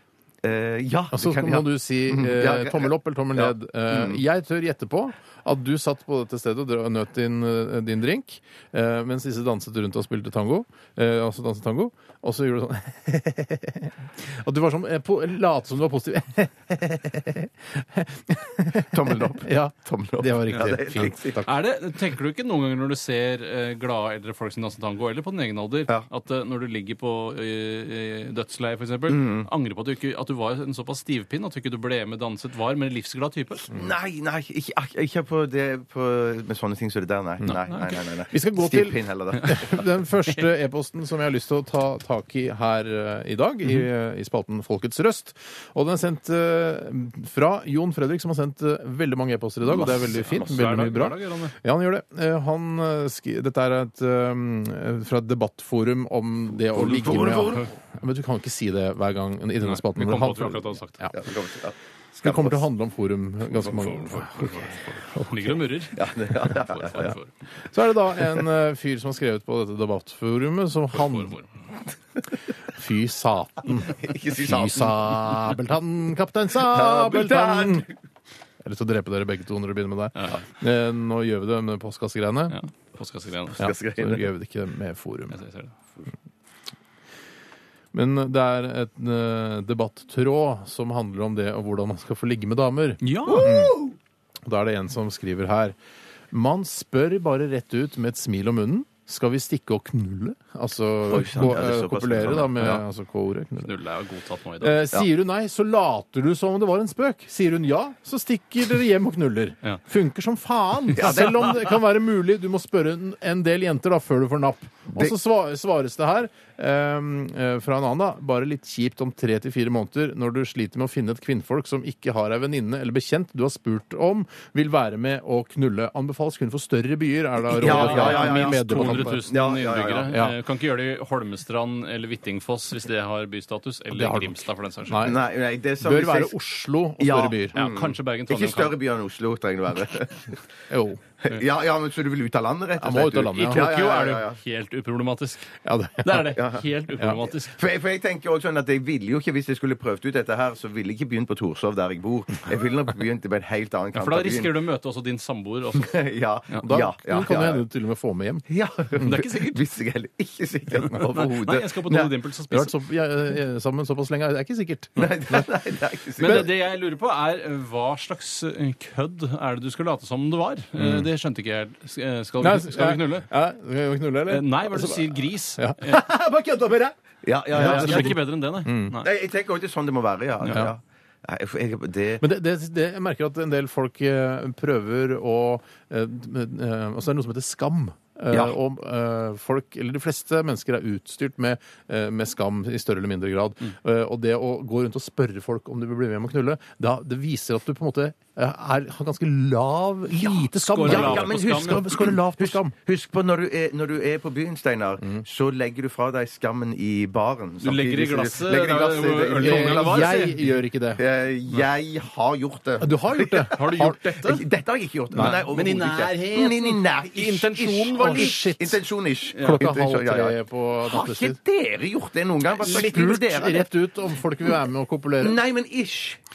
Eh, ja, Og så det kan Altså, må jeg- du si eh, Ja, ja, ja. tommel opp eller tommel Ja. Mhm. ned. Eh, jeg tør gjette på at du satt på dette stedet og dra- nøt din, eh, din drink, eh, mens disse danset rundt og spilte tango. Eh, altså danset tango. Og så gjorde du sånn Og du var sånn eh, po- Late som du var positiv. Tommelen opp. ja, Tommelen opp. det var Ja, det er riktig. helt Fint. riktig. Takk. Er det, tenker du ikke noen ganger når du ser eh, glade eldre folk som danser tango, eller på din egen alder, Ja. at eh, når du ligger på eh, dødsleiet f.eks., eksempel angrer på at du, ikke, at du var en såpass stivpinn at du ikke du ble med danset var, men en livsglad type? Nei, nei, ikke, ak- ikke på det på, med sånne ting som det der, nei. Nei, nei, nei, nei, nei. Vi skal gå Stiv til- pinn heller, da. Den første e-posten som jeg har lyst til å ta tak i her eh, i dag, i, Mhm. eh, i spalten Folkets røst. Og den er sendt eh, fra Jon Fredrik, som har sendt eh, veldig mange e-poster i dag, og det er veldig fint. Hver Veldig dag- mye bra. hver dag gjør han det. Ja, han gjør det. Eh, Han eh, skri... Dette er et, eh, fra et debattforum om det å ligge med Ja, Men du kan ikke si det hver gang i denne Nei, spalten. vi hvor kom på han- at vi akkurat hadde sagt det. Ja. Ja, det kommer til- ja. Det kommer til å handle om forum ganske mange Ligger og murrer. For, for, for. Så er det da en eh, fyr som har skrevet på dette debattforumet, som For, han for. Fy saten. Ikke si sånn. Fy saten. sabeltann, kaptein Sabeltann! Jeg har lyst til å drepe dere begge to når det begynner med deg. Eh, Nå gjør vi det med postkassegreiene. Ja. Postkassegreiene. Ja, så Postkassegreiene. gjør vi det ikke med forum. Jeg ser- jeg ser det. Men det er et eh, debattråd som handler om det og hvordan man skal få ligge med damer. Ja! Og Da er det en som skriver her. Man spør bare rett ut med et smil om munnen. Skal vi stikke og knulle? Altså Oi, sant, ko- ja, det er eh, såpass kopulere, sånn, da, ja. med Ja. altså, K-ordet. knulle. Null er jo godtatt nå i dag. Eh, sier hun nei, så later du som om det var en spøk. Sier hun ja, så stikker dere hjem og knuller. Ja. Funker som faen! Selv om det kan være mulig. Du må spørre en- en del jenter da, før du får napp. Og så sva- svares det her eh, eh, fra en annen, da. Bare litt kjipt om tre til fire måneder når du sliter med å finne et kvinnfolk som ikke har ei venninne eller bekjent du har spurt om, vil være med å knulle. Anbefales kun for større byer, er da rådet Ja, ja, ja, ja, ja. min Minst Ja, meddebattant. 200 000 ja, ja, ja. innbyggere. Ja. Eh, Kan ikke gjøre det i Holmestrand eller Hvittingfoss hvis det har bystatus. Det Eller har det nok. Grimstad, for den saks skyld. Nei. Nei, nei, det er som Bør hvis jeg- være Oslo og Ja. større byer. Ja, kanskje Bergen Ikke Trondheim. større kan. by enn Oslo, trenger det være. Jo. Ja, ja, men Så du vil ut av landet, rett Jeg og må slett? ut av landet, ja. I Ja, ja, Tokyo ja, er det ja, ja. jo helt uproblematisk. Ja, det. Der er det. Helt uproblematisk. For jeg, for jeg tenker også sånn at jeg ville jo ikke, Hvis jeg skulle prøvd ut dette her, så ville jeg ikke begynt på Torshov, der jeg bor. Jeg ville nok begynt på en helt annen Ja, kant for da risikerer du å møte også din samboer. Også. Ja, Da ja, ja, kan det ja, hende du til og med får med hjem. ja. er ikke sikkert. Hvis jeg heller ikke sikkert Nei, overhodet. nei, jeg skal på Nei. Dolly Dimples og Vi har vært spise så, ja, ja, sammen såpass lenge, det er ikke sikkert. Mm. Nei, nei, nei, det er ikke sikkert. Men det, det jeg lurer på, er eh, hva slags eh, kødd er det du skal late som om det var? Eh, Det skjønte ikke jeg. S- eh, Skal, vi- skal vi knulle? Ja, skal vi knulle, Eh, eller? Nei, hva er det du sier? Gris? Ja. Eh, Ah, Bare kødda med deg! Ja, ja, ja. Det blir ikke bedre enn det, nei. nei. Nei, jeg tenker også det er sånn det må være, ja. ja. Nei, for jeg, det... Men det, det, det, jeg merker at en del folk eh, prøver å eh, eh, Altså, det er noe som heter skam. Eh, Ja. Og eh, folk, eller de fleste mennesker er utstyrt med, eh, med skam i større eller mindre grad. Mm. Eh, og det å gå rundt og spørre folk om du vil bli med hjem og knulle, da, det viser at du på en måte eh, er, har ganske lav, lite skam. scorer lavt på skam, ja. scorer lavt på skam. Husk på når du, er, når du er på byen, Steinar, så legger du fra deg skammen i baren. Mhm. Du legger i Samtidig som glasset, legger i der glasset, hvor det- ølen det- kommer Eh, Hvordan var det, jeg gjør ikke det. Eh, Jeg har gjort det. Du har gjort det. Har du gjort dette? Dette har jeg ikke gjort. Nei, Men i overhodet ikke. nærheten. Men i nær- ish, Intensjonen ish, var ish. litt- shit. Intensjon ish. Klokka Intensjon, halv ja, ja. tre på Har nattestid. ikke dere gjort det noen gang? Hva slags liv Spurt dere? rett ut om folk vil være med og kopulere. Nei, men ish.